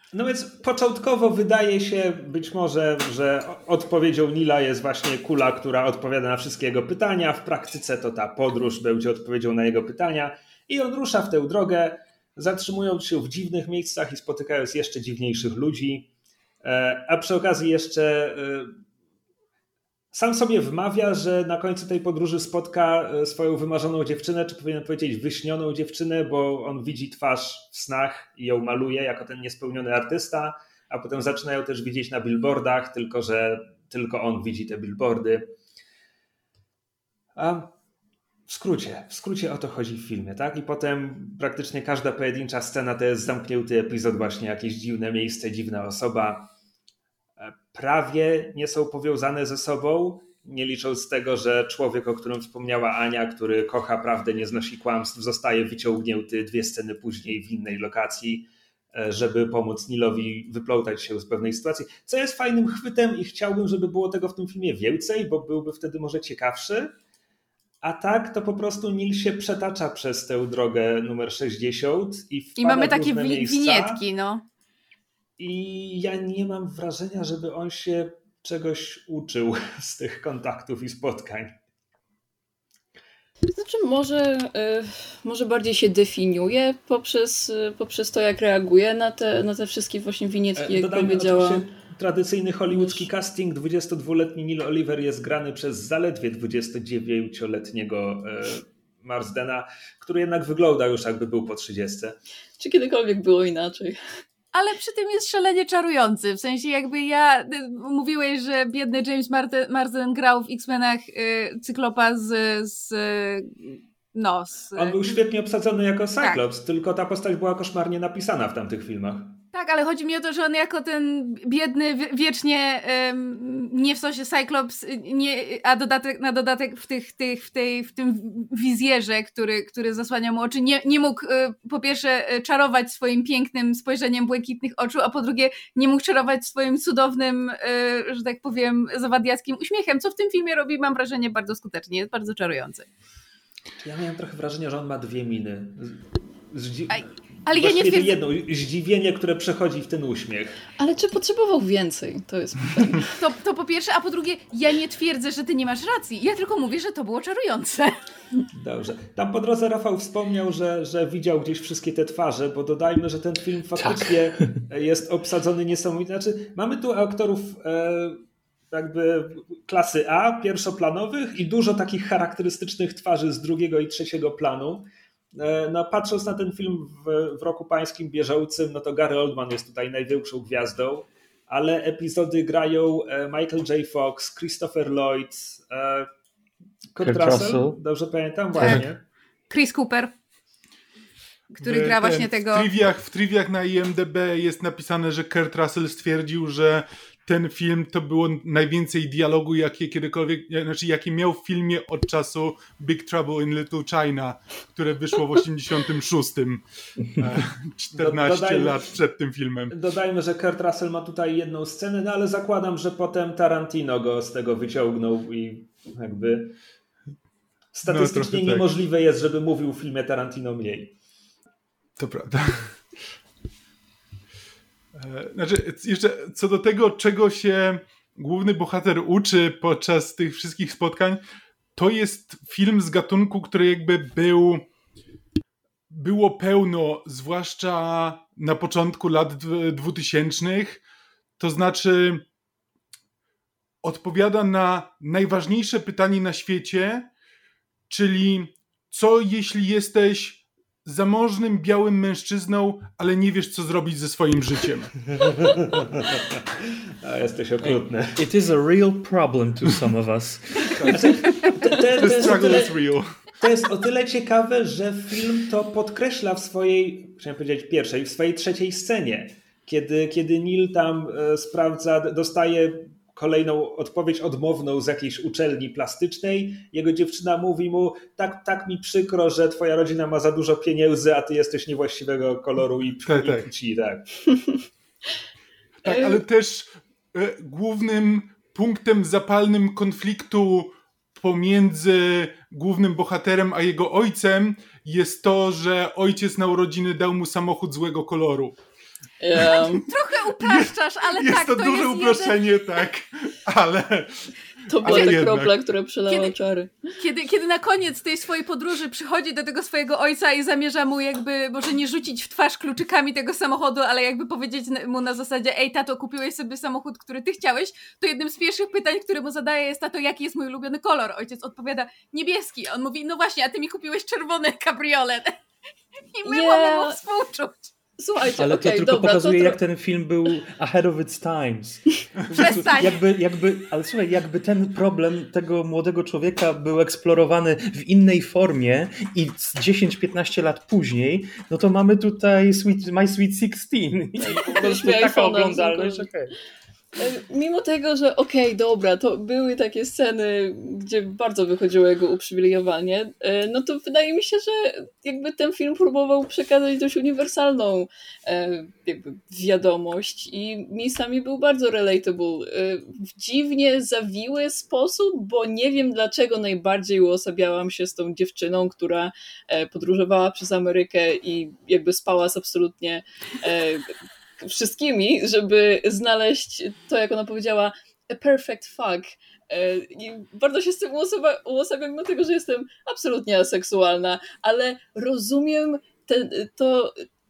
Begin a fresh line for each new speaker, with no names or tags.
No więc początkowo wydaje się być może, że odpowiedzią Nila jest właśnie kula, która odpowiada na wszystkie jego pytania. W praktyce to ta podróż będzie odpowiedzią na jego pytania. I on rusza w tę drogę, zatrzymując się w dziwnych miejscach i spotykając jeszcze dziwniejszych ludzi. E, a przy okazji jeszcze e, sam sobie wmawia, że na końcu tej podróży spotka e, swoją wymarzoną dziewczynę, czy powinien powiedzieć wyśnioną dziewczynę, bo on widzi twarz w snach i ją maluje jako ten niespełniony artysta, a potem zaczynają też widzieć na billboardach, tylko że tylko on widzi te billboardy. A w skrócie, w skrócie o to chodzi w filmie, tak? I potem praktycznie każda pojedyncza scena to jest zamknięty epizod, właśnie jakieś dziwne miejsce, dziwna osoba prawie nie są powiązane ze sobą, nie licząc tego, że człowiek, o którym wspomniała Ania, który kocha prawdę, nie znosi kłamstw, zostaje wyciągnięty dwie sceny później w innej lokacji, e, żeby pomóc Nilowi wyplątać się z pewnej sytuacji. Co jest fajnym chwytem i chciałbym, żeby było tego w tym filmie więcej, bo byłby wtedy może ciekawszy. A tak to po prostu Nil się przetacza przez tę drogę numer 60 i
I mamy takie wi- winietki, no.
I ja nie mam wrażenia, żeby on się czegoś uczył z tych kontaktów i spotkań.
Znaczy, może, y, może bardziej się definiuje poprzez, y, poprzez to, jak reaguje na te, na te wszystkie właśnie winietki, jak Dodajmy powiedziała.
Tradycyjny hollywoodzki casting, 22-letni Neil Oliver jest grany przez zaledwie 29-letniego e, Marsdena, który jednak wygląda już jakby był po 30.
Czy kiedykolwiek było inaczej?
Ale przy tym jest szalenie czarujący. W sensie jakby ja, y, mówiłeś, że biedny James Marsden grał w X-Menach y, Cyklopa z, z no, z...
On był świetnie obsadzony jako Cyclops, tak. tylko ta postać była koszmarnie napisana w tamtych filmach.
Tak, ale chodzi mi o to, że on jako ten biedny, wiecznie um, nie w sosie Cyclops, nie, a dodatek, na dodatek w, tych, tych, w, tej, w tym wizjerze, który, który zasłania mu oczy, nie, nie mógł e, po pierwsze e, czarować swoim pięknym spojrzeniem błękitnych oczu, a po drugie nie mógł czarować swoim cudownym, e, że tak powiem, zawadiackim uśmiechem, co w tym filmie robi, mam wrażenie, bardzo skutecznie, jest bardzo czarujący.
Ja miałem trochę wrażenie, że on ma dwie miny. Zdzi-
ale ja nie twierdzę...
jedno zdziwienie, które przechodzi w ten uśmiech.
Ale czy potrzebował więcej? To jest
pytanie. To, to po pierwsze, a po drugie, ja nie twierdzę, że ty nie masz racji. Ja tylko mówię, że to było czarujące.
Dobrze. Tam po drodze Rafał wspomniał, że, że widział gdzieś wszystkie te twarze, bo dodajmy, że ten film faktycznie tak. jest obsadzony niesamowicie. Znaczy, mamy tu aktorów e, jakby klasy A, pierwszoplanowych i dużo takich charakterystycznych twarzy z drugiego i trzeciego planu. E, no, patrząc na ten film w, w roku pańskim bieżącym, no to Gary Oldman jest tutaj największą gwiazdą, ale epizody grają e, Michael J. Fox, Christopher Lloyd, e, Kurt, Kurt Russell, Russell, dobrze pamiętam? Tak. Właśnie.
Chris Cooper. który gra
ten,
właśnie tego...
W triviach, w triviach na IMDB jest napisane, że Kurt Russell stwierdził, że ten film to było najwięcej dialogu, jakie kiedykolwiek, znaczy jakie miał w filmie od czasu Big Trouble in Little China, które wyszło w 86. 14 dodajmy, lat przed tym filmem.
Dodajmy, że Kurt Russell ma tutaj jedną scenę, no ale zakładam, że potem Tarantino go z tego wyciągnął i jakby statystycznie no, niemożliwe tak. jest, żeby mówił w filmie Tarantino mniej.
To prawda. E, znaczy, jeszcze co do tego, czego się główny bohater uczy podczas tych wszystkich spotkań, to jest film z gatunku, który jakby był było pełno, zwłaszcza na początku lat 2000. To znaczy, odpowiada na najważniejsze pytanie na świecie, czyli co jeśli jesteś zamożnym, białym mężczyzną, ale nie wiesz, co zrobić ze swoim życiem.
A jesteś okrutny.
It is a real problem to some of us.
The struggle is real.
To jest o tyle ciekawe, że film to podkreśla w swojej, chciałem powiedzieć pierwszej, w swojej trzeciej scenie. Kiedy, kiedy Neil tam e, sprawdza, dostaje kolejną odpowiedź odmowną z jakiejś uczelni plastycznej. Jego dziewczyna mówi mu: tak, tak mi przykro, że twoja rodzina ma za dużo pieniędzy, a ty jesteś niewłaściwego koloru i, tak, i tak. płci. Tak.
tak, ale też e, głównym punktem zapalnym konfliktu pomiędzy głównym bohaterem a jego ojcem jest to, że ojciec na urodziny dał mu samochód złego koloru.
Um, Trochę upraszczasz, ale
jest
tak.
To, to duże jest uproszczenie, jeden... tak, ale.
To była ta kropla, która przelała kiedy, czary.
Kiedy, kiedy na koniec tej swojej podróży przychodzi do tego swojego ojca i zamierza mu jakby, może nie rzucić w twarz kluczykami tego samochodu, ale jakby powiedzieć mu na zasadzie, ej tato, kupiłeś sobie samochód, który ty chciałeś, to jednym z pierwszych pytań, które mu zadaje jest, tato, jaki jest mój ulubiony kolor? Ojciec odpowiada, niebieski. On mówi, no właśnie, a ty mi kupiłeś czerwony kabriolet. I my yeah. mamy mu współczuć.
Słuchajcie,
Ale
okay,
to tylko
dobra,
pokazuje,
to
jak ten film był ahead of its times.
Przestań.
Jakby, jakby, ale słuchaj, jakby ten problem tego młodego człowieka był eksplorowany w innej formie i 10-15 lat później, no to mamy tutaj Sweet, My Sweet Sixteen. I po prostu taka oglądalność. Okay.
Mimo tego, że okej, okay, dobra, to były takie sceny, gdzie bardzo wychodziło jego uprzywilejowanie, e, no to wydaje mi się, że jakby ten film próbował przekazać dość uniwersalną e, jakby wiadomość i miejscami był bardzo relatable. E, w dziwnie zawiły sposób, bo nie wiem dlaczego najbardziej uosabiałam się z tą dziewczyną, która podróżowała przez Amerykę i jakby spała z absolutnie wszystkimi, żeby znaleźć to, jak ona powiedziała, a perfect fuck. E, I bardzo się z tym uosabiam, mimo tego, że jestem absolutnie aseksualna, ale rozumiem ten, to,